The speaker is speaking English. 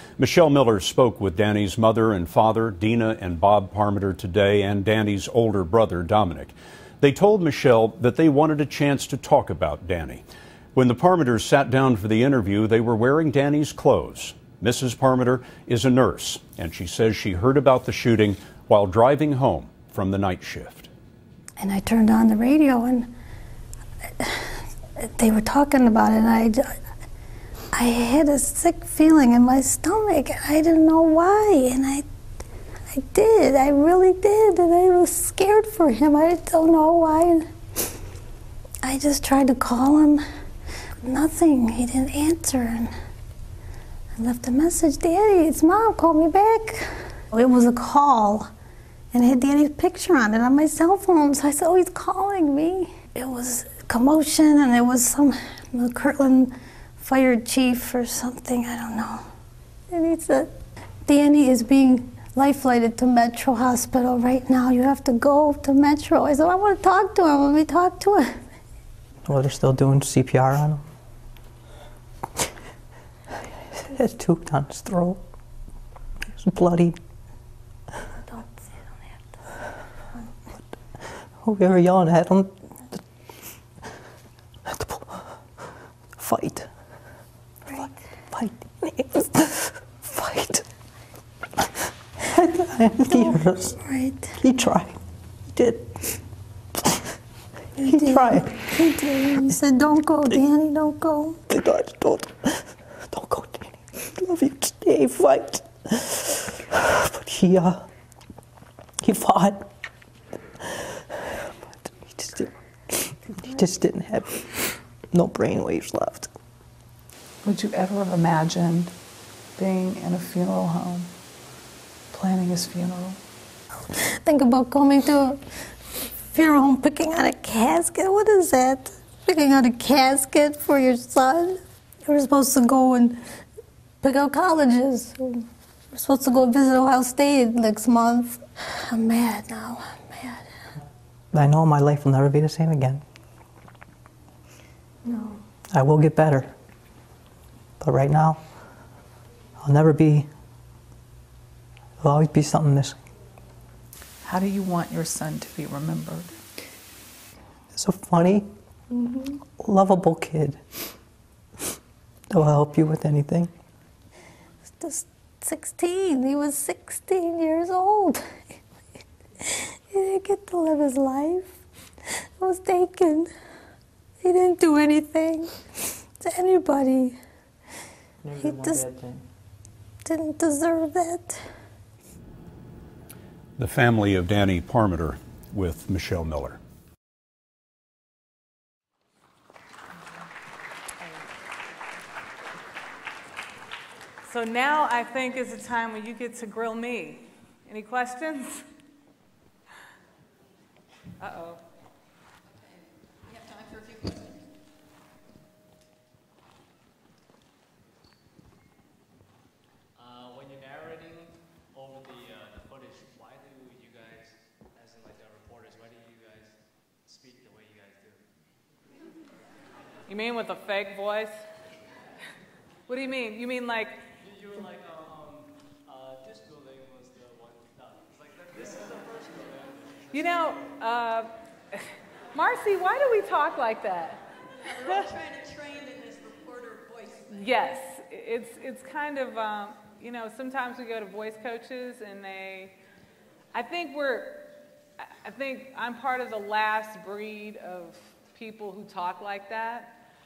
Michelle Miller spoke with Danny's mother and father, Dina and Bob Parmenter, today, and Danny's older brother, Dominic. They told Michelle that they wanted a chance to talk about Danny. When the Parmenters sat down for the interview, they were wearing Danny's clothes. Mrs. Parmenter is a nurse, and she says she heard about the shooting while driving home from the night shift. And I turned on the radio, and they were talking about it, and I, I had a sick feeling in my stomach. I didn't know why, and I, I did. I really did, and I was scared for him. I don't know why. I just tried to call him. Nothing. He didn't answer, and I left a message. Daddy, it's mom. Call me back. It was a call, and it had Daddy's picture on it on my cell phone. So I said, "Oh, he's calling me." It was commotion, and it was some the Kirtland fire chief or something. I don't know. And he said, "Danny is being life flighted to Metro Hospital right now. You have to go to Metro." I said, "I want to talk to him. Let me talk to him." Well, they're still doing CPR on him. His tube down his throat. He's bloody. Don't sit on the end. We were yelling at him. Fight. Fight. Fight. he, Right. he tried. He did. He, He did. tried. He did. He said, "Don't go, Danny. Don't go." The guys don't. Don't go, Danny. I love you. Stay, fight. But he, uh, he fought. But he just didn't. He just didn't have no brain waves left. Would you ever have imagined being in a funeral home, planning his funeral? Think about coming to a funeral home, picking out a casket. What is that? Picking out a casket for your son? You were supposed to go and pick out colleges. We're supposed to go visit Ohio State next month. I'm mad now. I'm mad. I know my life will never be the same again. No. I will get better. But right now, I'll never be, there'll always be something missing. How do you want your son to be remembered? He's a funny, Mm-hmm. lovable kid that will help you with anything. He's just 16. He was 16 years old. he didn't get to live his life. It was taken. He didn't do anything to anybody. He just didn't deserve that. The family of Danny Parmenter with Michelle Miller. So now I think is the time when you get to grill me. Any questions? Uh oh. We have time for a few questions. Uh, when you're narrating over the, uh, the footage, why do you guys, as in like the reporters, why do you guys speak the way you guys do? You mean with a fake voice? what do you mean? You mean like You, you were like, uh, um, uh, this building was the one. No, it's like this is the first building. You know, uh, Marcy, why do we talk like that? We're all trying to train in this reporter voice thing. Yes, it's it's kind of um, you know sometimes we go to voice coaches and they, I think we're, I- I think I'm part of the last breed of people who talk like that,